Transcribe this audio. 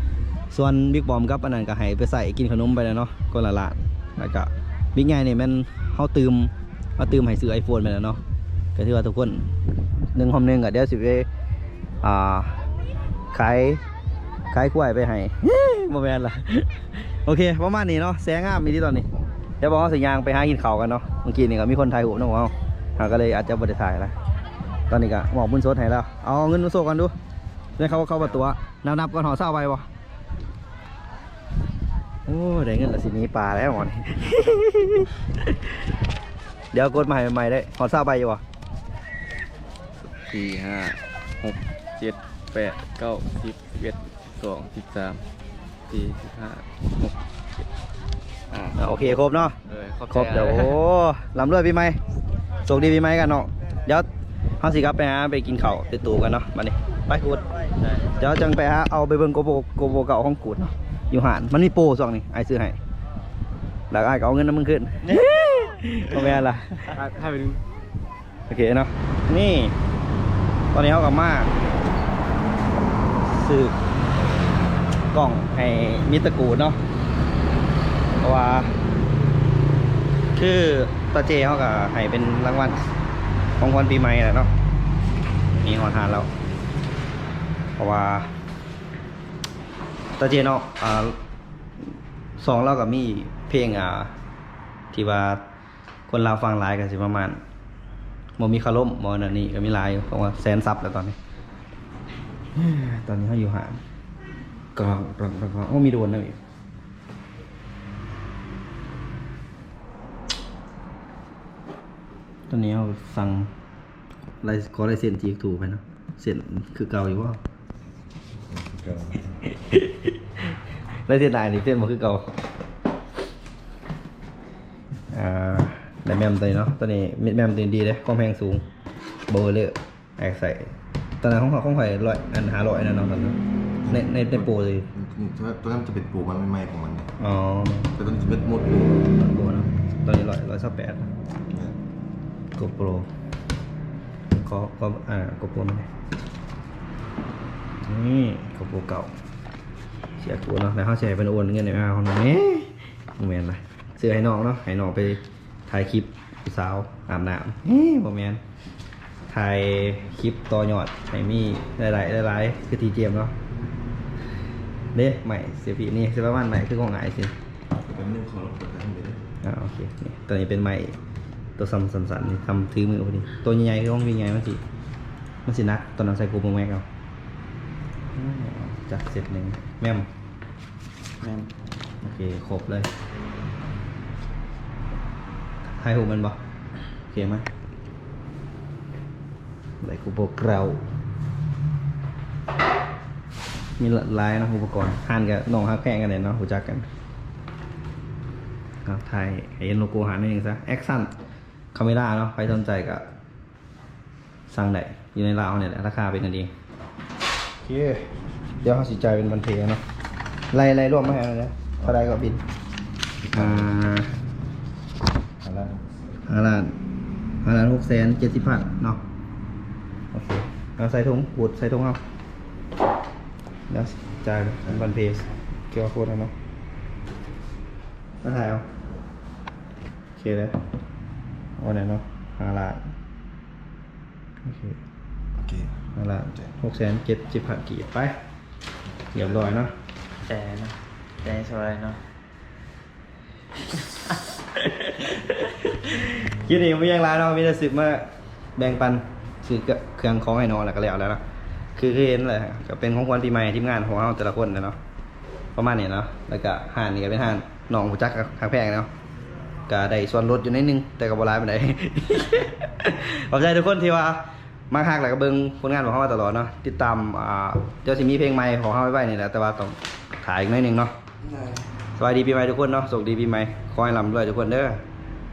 ส่วนบิ๊กบอมกับอันนั้นก็ให้ไปใส่กินขนมไปแล้วเนาะคนละละแล้วก็บิ๊กไงเนี่ยมันเฮาตืมมาตืมให้ซื้อ iPhone ไปแล้วเนาะก็ถือว่าทุกคนหนึ่งหอมหนึ่งก็เดี๋ยวสิไปอ่าขายขายกล้วยไปให้บ่แม่นล่ะโอเคประมาณนี้เนาะแสงงามมีที่ตอนนี้เดี๋ยวบอกว่าสิยางไปหากินเขากันเนาะเมื่อกี้นี่ก็มีคนถ่ายหูน้องเอาหาก็เลยอาจจะบ่ได้ถ่ายละตอนนี้ก็หมอกบุญสดให้แล้วเอาเงินมาโซกันดูเดี๋ยวเขาเข้าประตูนับนับก่อนหอเศร้าไปบ่ ได้เงินละสิหนี้ปลาแล้วหมอนี่เดี๋ยวกดมาให้ใหม่ได้หอเศร้าไปอยู่บ่สี่ห้าหกเจ็ดแปดเก้าสิบสิบเอ็ดสิบสองสิบสามสี่สิบห้าหกเจ็ดอ่าอะโอเคครบเนาะเออขอบใจครบเดี๋ยวอะไรโอ้ลำรวยปีใหม่โชคดีปีใหม่กันเนาะเดี๋ยวเขาสิครับไปหาไปกินข้าวติดตูกันเนาะมานี่ไปกูดเดี๋ยวจังไปหาเอาไปเบิ่งโกโบโกโบเก่าของกูดเนาะ อยู่หานมันมีโปรสองนี่ไอ้ซื้อให้แล้วไอ้ก็เอาเงินน้ำมึงขึ้นก็ไม่นล่ะให้ให้ไปดูโอเคเนาะนี่ ตอนนี้เขากลับมาซื้อกล่องให้มิตรกูดเนาะเพราะว่าคือตาเจเขาก็ให้เป็นรางวัลของขวัญปีใหม่แหละเนาะมีหอนหานแล้วเพราะว่า ตาเจเนาะอ่าสองเราก็มีเพลงอ่าที่ว่าคนเราวฟังหลายกันสิประมาณโมมีคาร่มมอนันนี่ก็มีหลายเพราะว่าแสนซับแล้วตอนนี้ ตอนนี้เขาอยู่ห่างกำลังกำลังกำลังโอ้มีโดนนะอีกตอนนี้เราสั่งลายขอลายเซ็นจีถูกไปเนาะเซ็นคือเก่าอยู่ว่า ลายเซ็นลายนี่เซ็นมาคือเก่าอ่าได้แมมตัวนี้เนาะตัวนี้มิดแมมตัวนี้ดีเลยความแพงสูงโบเลยแอกใส่ตอนนั้นของเขาของไข่ร้อยอันหาร้อยนั่นเนาะตอนนั้นในในในโปรเลยตัวนั้นจะเป็นปูมันไม่ไหม้ของมันเนี่ยอ๋อแต่ตัวนั้นจะเป็นหมดปูโปรเนาะตอนนี้ร้อยร้อยสักแปดโกโปรก็ก็อ่าโกโปรมันย นี่โกโปรเก่า เสียตัวเนาะแล้วเขาแชร์เป็นโอนเงินในอาของน้องเอ๊ะโมเมนต์อะไรเสื้อให้น้องเนาะให้น้องไปถ่ายคลิปผู้สาวอาบน้ำเฮ้ยโมเมนต์ถ่ายคลิปต่อยอดให้มีหลายๆหลายๆคือทีเจมเนาะเด้ใหม่เสียพีนี่เสียประมาณใหม่คือของไงสิเป็นนึ่งของเราเปิดได้ไหมอ่าโอเคนี่ตัวนี้เป็นไม้ตัวซ้ำสันสันๆนี่ทำถือมือพอดีตัวใหญ่ๆคือห้องวิ่งไงมันสิมันสินักตอนนั้นใส่กูมึงแม็กเอาอืม จัดเสร็จหนึ่งแม่มแม่นโอเคครบเลยให้หูมันบ่โอเคไหมไหลกูโปรเกรามีหลายเนาะอุปกรณ์ห่านกับน้องฮักแข่งกันเลยเนาะรู้จักกันครับไทยเห็นโลโก้หาหนึ่งซะแอคชั่นคาเมล่าเนาะใครสนใจก็สั่งได้อยู่ในลาวเนี่ยแหละราคาเป็นกันเองโอ เค เดี๋ยวเขาสิจ่ายเป็นบันเทเนาะไล่ไล่รวมมาให้แล้วนะเท่าไรก็บินอ่าอะไรห้าล้านห้าล้านหกแสนเจ็ดสิบพันเนาะโอเคเอาใส่ถุงบูดใส่ถุงเอาเดี๋ยวจ่ายเป็นบันเพสเกี่ยวกับโค้ดนะเนาะมาถ่ายเอาโอเคเลยวันไหนเนาะห้าล้านโอเค โอเคห้าล้านหกแสนเจ็ดสิบพันกี่ไปเรียบร้อยเนาะแต่เนาะแต่สบายเนาะคิดเองไม่ยังไรเนาะมีแต่สิบมาแบ่งปันซื้อเครื่องของให้น้องแล้วก็แล้วแล้วเนาะคือคือเห็นเลยก็เป็นของขวัญปีใหม่ทีมงานของเราแต่ละคนเลยเนาะประมาณนี้เนาะแล้วก็ห่านนี่ก็เป็นห่านน้องผู้จักกับทางแพงเนาะก็ได้ส่วนลดอยู่นิดนึงแต่ก็บ่ร้ายปานใดขอบใจทุกคนที่ว่า มาฮักแล้วก็เบิ่งผลงานของเขามาตลอดเนาะติดตามอ่าเดี๋ยวสิมีเพลงใหม่ของเขาไว้ไว้นี่แหละแต่ว่าต้องถ่ายอีกหน่อยหนึงเนาะสวัสดีปีใหม่ทุกคนเนาะสวัสดีปีใหม่ขอให้ร่ำรวยทุกคนเด้อ